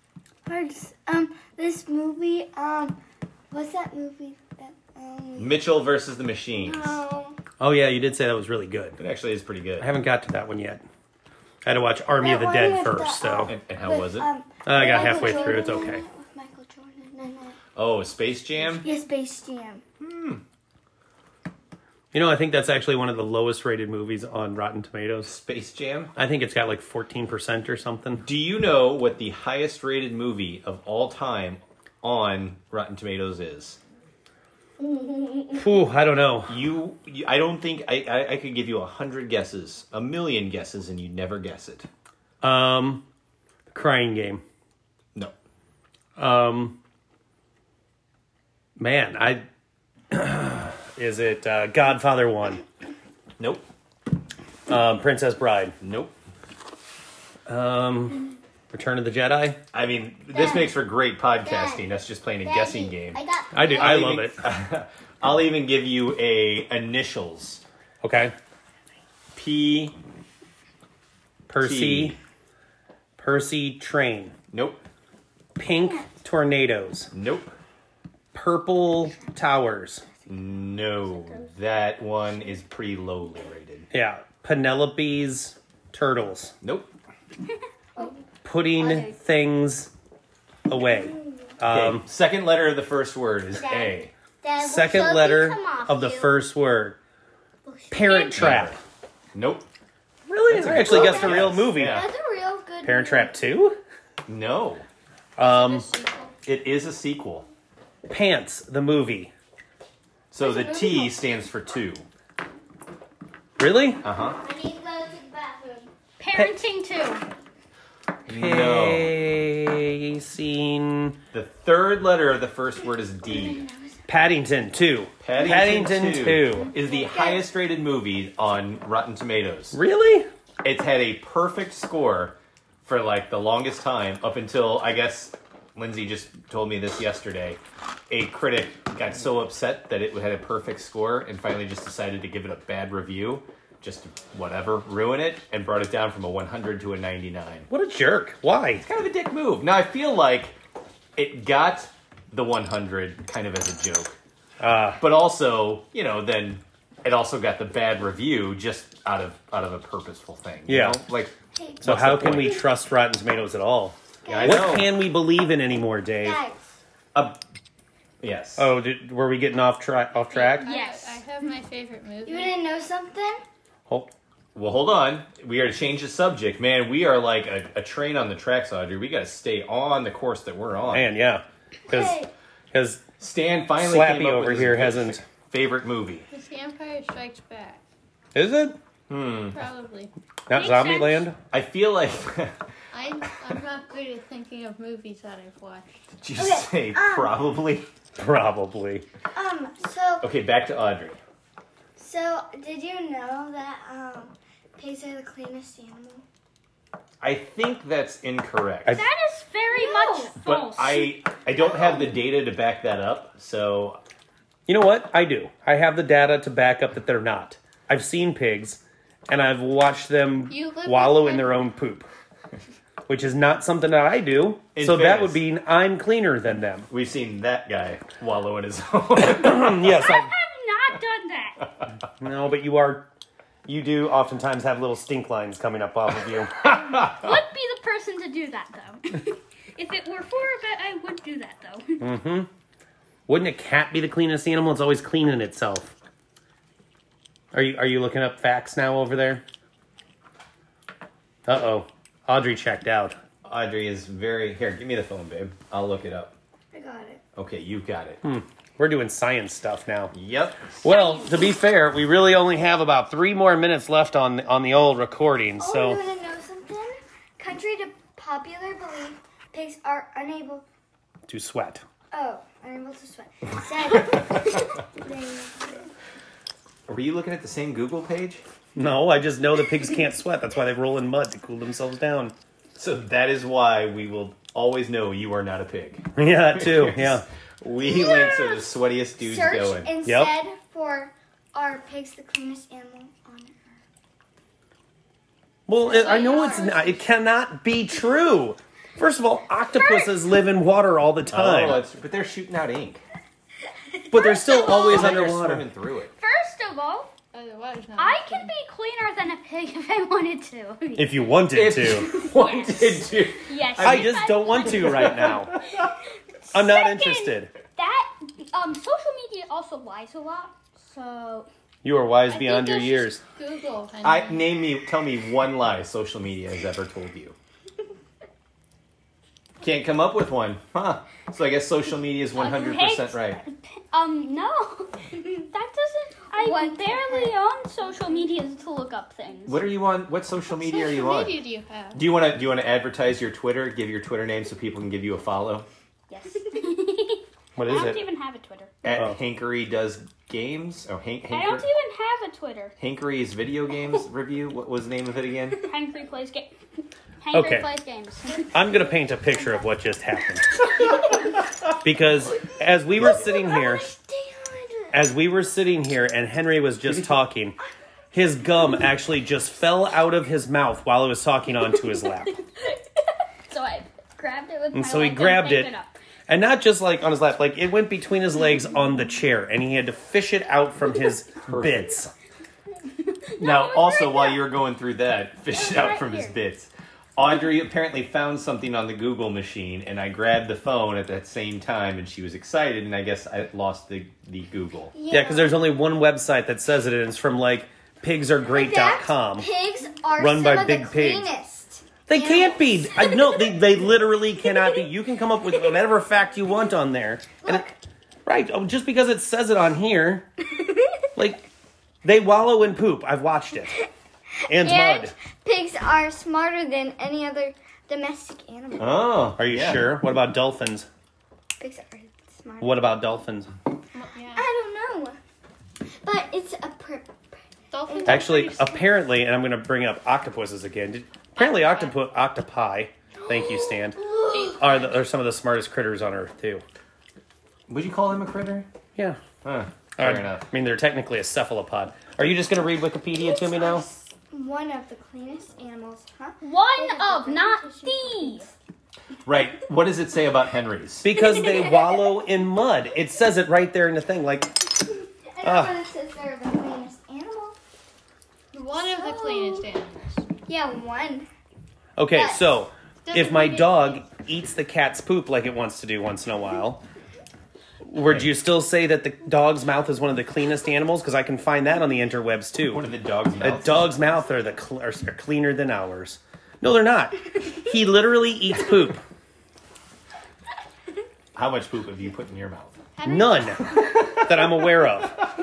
hard s- um, this movie, um, what's that movie that, um, Mitchell versus the Machines. um, Oh, yeah, you did say that was really good. It actually is pretty good. I haven't got to that one yet. I had to watch Army of That the one Dead with the- first, so And, and how with, was it? um, I got Michael halfway through. It's Jordan in okay. it, with Michael Jordan in it. Oh, Space Jam? Yes, Space Jam. You know, I think that's actually one of the lowest rated movies on Rotten Tomatoes. Space Jam? I think it's got like 14% or something. Do you know what the highest rated movie of all time on Rotten Tomatoes is? Ooh, I don't know. You, you I don't think, I, I, I could give you a hundred guesses, a million guesses, and you'd never guess it. Um, Crying Game. No. Um, man, I. Is it uh, Godfather 1? Nope. Um, Princess Bride? Nope. Um, Return of the Jedi? I mean, this makes for great podcasting. Dad. That's just playing a Daddy, guessing game. I got. I do. I I'll love even- it. I'll even give you a initials. Okay. P. Percy. T. Percy Train. Nope. Pink Tornadoes. Nope. Purple Towers. No, that one is pretty lowly rated. Yeah. Penelope's Turtles. Nope. Putting things away. Okay, Um, second letter of the first word is A. Dad, will second something letter come off of the you? first word. Parent Trap. Nope. Really? I actually guessed a Yes. real movie. Yeah. That's a real good Parent movie. Trap 2? No, Um, it is a sequel. Pants, the movie. So the T stands for two. Really? Uh huh. I need to go to the bathroom. parenting too. No. Pacing. The third letter of the first word is D. Paddington 2. Paddington, 2 Paddington is the highest rated movie on Rotten Tomatoes. Really? It's had a perfect score for like the longest time up until I guess Lindsay just told me this yesterday. A critic got so upset that it had a perfect score and finally just decided to give it a bad review, just to whatever, ruin it, and brought it down from a 100 to a 99 What a jerk. Why? kind of a dick move. Now I feel like it got the 100 kind of as a joke, Ah. but also you know then it also got the bad review just out of out of a purposeful thing. you Yeah. know? like So what's how the can point? we trust Rotten Tomatoes at all? Yeah, I what know. can we believe in anymore, Dave? Guys, A- yes. Oh, did, were we getting off track? Off track? I- Yes. I, have my favorite movie. You didn't know something? Oh, Well, hold on. We are to change the subject, man. We are like a, a train on the tracks, Audrey. We got to stay on the course that we're on. man, yeah. Because Hey. Stan finally Slappy came up over with here his hasn't. favorite movie. It's The Empire Strikes Back. Is it? Hmm. Probably. Not Makes Zombieland? I feel like I, I'm not good at thinking of movies that I've watched. did you say probably? Probably. Um, so Oh. Okay, back to Audrey. so did you know that um pigs are the cleanest animal? I think that's incorrect. I- That is very No. much but false. I I don't have the data to back that up. So You know what? I do. I have the data to back up that they're not. I've seen pigs, and I've watched them You live wallow with in their pig- own poop, which is not something that I do. In so that fairness. would mean I'm cleaner than them. we've seen that guy wallow in his own. yes, I, have not done that. no, but you are. You do oftentimes have little stink lines coming up off of you. Would be the person to do that though. if it were for a bet, I would do that though. Wouldn't a cat be the cleanest animal? It's always cleaning itself. Are you are you looking up facts now over there? Uh oh, Audrey checked out. Audrey is very here. Give me the phone, babe. I'll look it up. I got it. Okay, you've got it. Hmm. We're doing science stuff now. Yep. Well, to be fair, we really only have about three more minutes left on on the old recording. Oh, So you want to know something? Contrary to popular belief, pigs are unable. to sweat. Oh, unable to sweat. Sad. Were you looking at the same Google page? No, I just know the pigs can't sweat. That's why they roll in mud to cool themselves down. So that is why we will always know you are not a pig. Yeah, that too. Yeah. We links are the sweatiest dudes Search going. instead Yep. for are pigs the cleanest animal on earth? Well, it, I know it's not. It cannot be true. First of all, octopuses live in water all the oh, time, it's, but they're shooting out ink. but they're still always Like they're underwater. swimming through it. First of all, Otherwise, not I can be cleaner than a pig if I wanted to. If you wanted If to, you wanted to. yes. I if just don't want to right now. I'm not Second. interested. That um, social media also lies a lot. So You are wise I beyond your think years. that's just Google. honey. I name me. Tell me one lie social media has ever told you. Can't come up with one, huh? So I guess social media is one hundred percent right. Um, no, that doesn't. I What? barely own social medias to look up things. What are you on? What social What media are you social on? media do you have? Do you want to do you want to advertise your Twitter? Give your Twitter name so people can give you a follow Yes. What I is don't it? even have a Twitter. at Oh. Hankery does games. Oh, Hank, I don't Hanker, even have a Twitter. Hankery's video games review. What was the name of it again? Hangry plays game. Hangry Okay. plays games. I'm going to paint a picture of what just happened. because as we were sitting here, Oh as we were sitting here and Henry was just talking, his gum actually just fell out of his mouth while he was talking onto his lap. so I grabbed it with my. And so he leg grabbed picked it. up. And not just like on his lap, like it went between his legs on the chair and he had to fish it out from his bits. Now, it was also right while there. you were going through that, fish was out right from his here. bits. Audrey apparently found something on the Google machine, and I grabbed the phone at that same time, and she was excited, and I guess I lost the, the Google. Yeah, because there's only one website that says it and it's from like pigsaregreat.com. Pigs are Run some by of big the pigs. cleanest. They can't be. I, no, they, they literally cannot be. You can come up with whatever fact you want on there. And it- right, oh, just because it says it on here, like, they wallow in poop. I've watched it. and mud. Pigs are smarter than any other domestic animal. Oh, Are you yeah. sure? What about dolphins? Pigs are smart. What about dolphins? Well, yeah. I don't know. But it's a per- Dolphins. are Actually, pretty smart. apparently, and I'm going to bring up octopuses again. Did- Apparently, octopus, octopi. Thank you, Stan. Are, the, are some of the smartest critters on Earth too? Would you call him a critter? Yeah. Huh. All Fair right. enough. I mean, they're technically a cephalopod. Are you just going to read Wikipedia to me now? one of the cleanest animals, huh? One of, not the. Right. What does it say about Henry's? Because they wallow in mud. It says it right there in the thing. Like, I Ah. know it says they're the cleanest animal. one of the cleanest animals. Yeah, one. okay, Yes. so if Doesn't my mean it- dog eats the cat's poop like it wants to do once in a while, would you still say that the dog's mouth is one of the cleanest animals? Because I can find that on the interwebs too. What are the dog's A mouths? dog's mouth are the cl- are, are cleaner than ours. No, they're not. he literally eats poop. How much poop have you put in your mouth? None that I'm aware of.